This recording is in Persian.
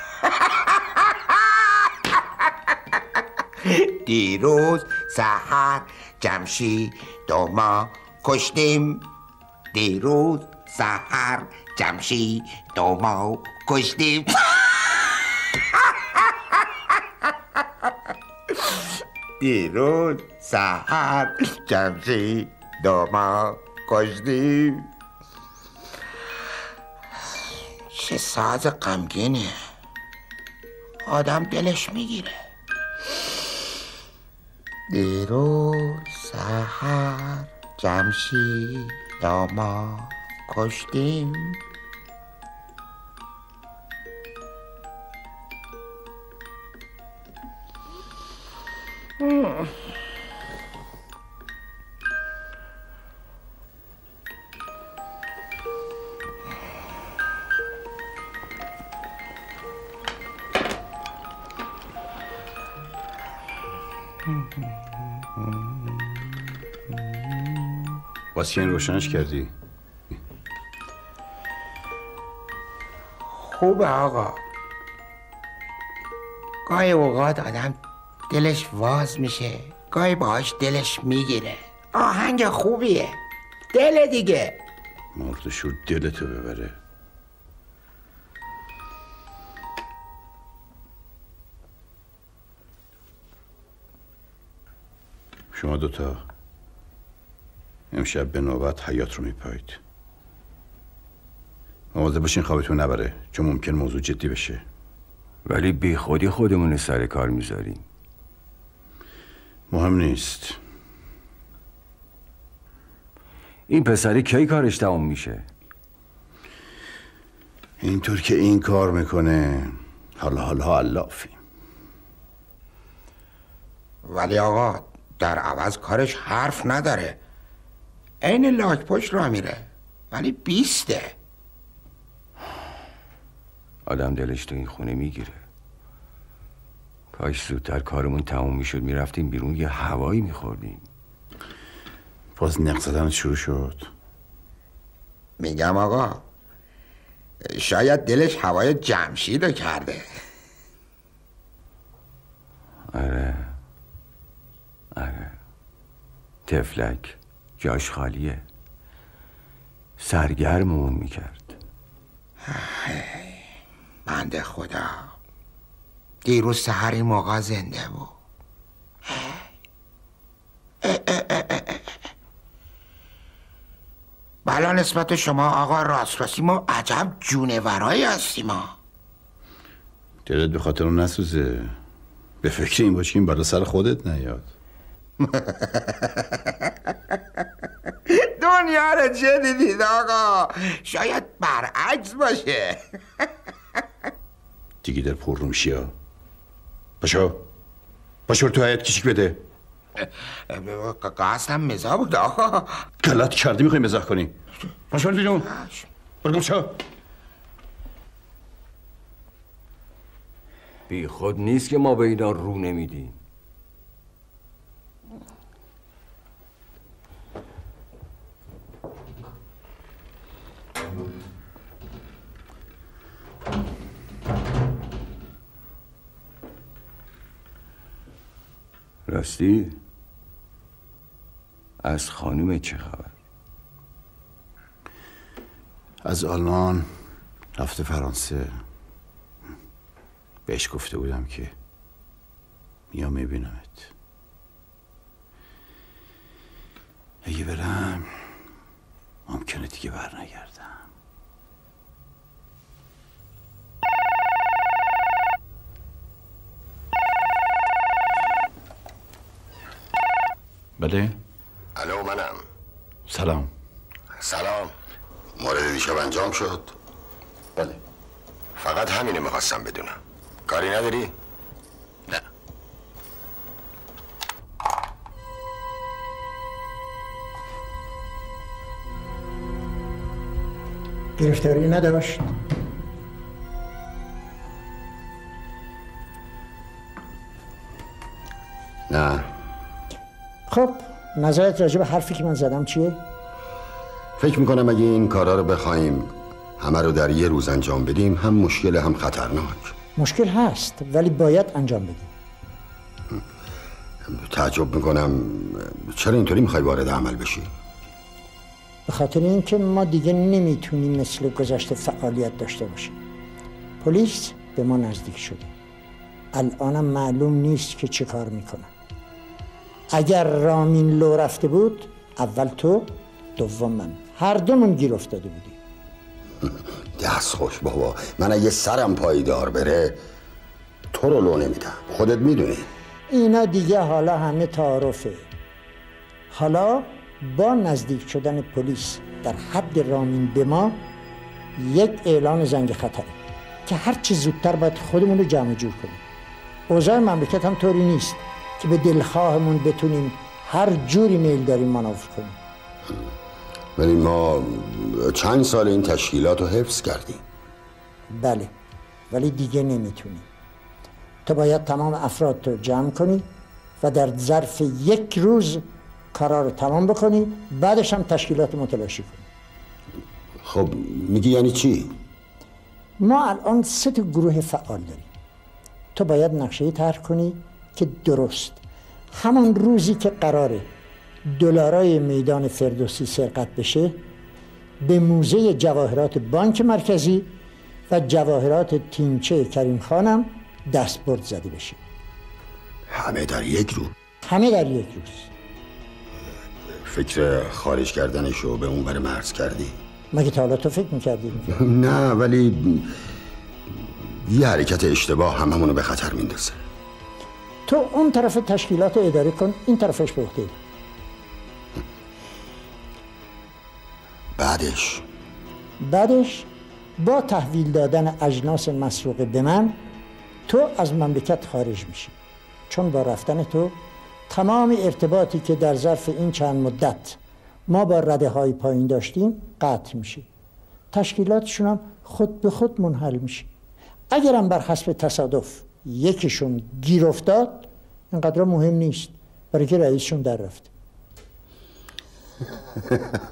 دیروز سحر جمشید دو ما کشتیم. دیروز سحر جمشید دو ما کشتیم. دیروز سحر جمشید دو ما کشتیم چه ساز غمگینه. آدم دلش می‌گیره. دیروز سحر جمشید ما کشتیم. این روشنش کردی؟ خوبه آقا. گاهی اوقات آدم دلش واز میشه. گاهی باهاش دلش می‌گیره. آهنگ خوبیه. دل دیگه. مرد شور دلتو ببره. شما دوتا امشب به نوبت حیات رو میپایید مواظب باشین خوابتون نبره چون ممکن موضوع جدی بشه. ولی بی خودی خودمون سر کار می‌ذاریم. مهم نیست. این پسری کی کارش تموم میشه؟ اینطور که این کار می‌کنه حالا حالا علافیم. ولی آقا در عوض کارش حرف نداره. عین لاک پشت را میره ولی بیسته. آدم دلش تو این خونه می‌گیره. کاش زودتر کارمون تموم می‌شد می‌رفتیم بیرون یه هوایی میخوردیم. باز نق زدن شروع شد. میگم آقا شاید دلش هوای جمشیدو کرده آره آره تفلک جاش خالیه. سرگرممون می‌کرد. بنده خدا. دیروز سهر موقع زنده بود. بلا نسبت شما آقا راست راستی ما عجب جونورایی هستیم ما دلت به خاطر نسوزه. به فکر این باشی این بالا سر خودت نیاد. دنیا رو چه دیدید آقا. شاید برعکس باشه. دیگه در پر رو ها. باشو. باشو تو حیات کشیک بده. قصدم مزا بود آقا. گلت کردی می‌خوای مزاح کنی. باشو بیرون برگم شو. بی خود نیست که ما به اینا رو نمیدیم. راستی؟ از خانم چه خبر؟ از آلمان رفته فرانسه. بهش گفته بودم که میا میبینمت. اگه برم ممکنه دیگه بر بله. الو منم. سلام. سلام. مورد دیشب انجام شد. بله. فقط همینه می‌خواستم بدونم. کاری نداری؟ نه. گرفتاری نداشت. نه. خب نظرت راجع به حرفی که من زدم چیه؟ فکر می‌کنم اگه این کارا رو بخوایم همه رو در یه روز انجام بدیم هم مشکل هم خطرناک. مشکل هست ولی باید انجام بدیم. تعجب می‌کنم چرا اینطوری می‌خوای وارد عمل بشی؟ به خاطر اینکه ما دیگه نمی‌تونیم مثل گذشته فعالیت داشته باشیم. پلیس به ما نزدیک شده. الانم معلوم نیست که چه کار می‌کنن اگر رامین لو رفته بود اول تو دوم من. هر دومون گیر افتاده بودیم. دست خوش بابا. من اگه سرم پایدار بره تو رو لو نمیدم. خودت می‌دونی. اینا دیگه حالا همه تعارفه. حالا با نزدیک شدن پلیس در حد رامین به ما یک اعلان زنگ خطره که هر چی زودتر باید خودمون رو جمع جور کنیم. اوضاع مملکت هم طوری نیست. که به دلخواهمون بتونیم هر جوری میل داریم مانور کنیم. ولی ما چند سال این تشکیلات رو حفظ کردیم. بله ولی دیگه نمی‌تونیم. تو باید تمام افراد رو جمع کنی و در ظرف یک روز کارا رو تمام بکنی بعدش هم تشکیلات متلاشی کنی. خب میگی یعنی چی؟ ما الان سه گروه فعال داریم. تو باید نقشه طرح کنی که درست. همان روزی که قراره دلارای میدان فردوسی سرقت بشه به موزه جواهرات بانک مرکزی و جواهرات تینچه کریم خانم دستبرد زده بشه. همه در یک رو؟ همه در یک روز. فکر خارج کردنش رو به اون بر مرز کردی؟ مگه تا حالا تو فکر می‌کردی؟ نه ولی یه حرکت اشتباه هممونو به خطر میندازه. تو اون طرف تشکیلات رو اداره کن این طرفش به عهده بعدش؟ بعدش با تحویل دادن اجناس مسروقه به من تو از مملکت خارج میشی. چون با رفتن تو تمام ارتباطی که در ظرف این چند مدت ما با رده های پایین داشتیم قطع میشه تشکیلاتشون هم خود به خود منحل میشه اگرم بر حسب تصادف یکیشون گیر افتاد اینقدر مهم نیست. برای که رئیسشون در رفته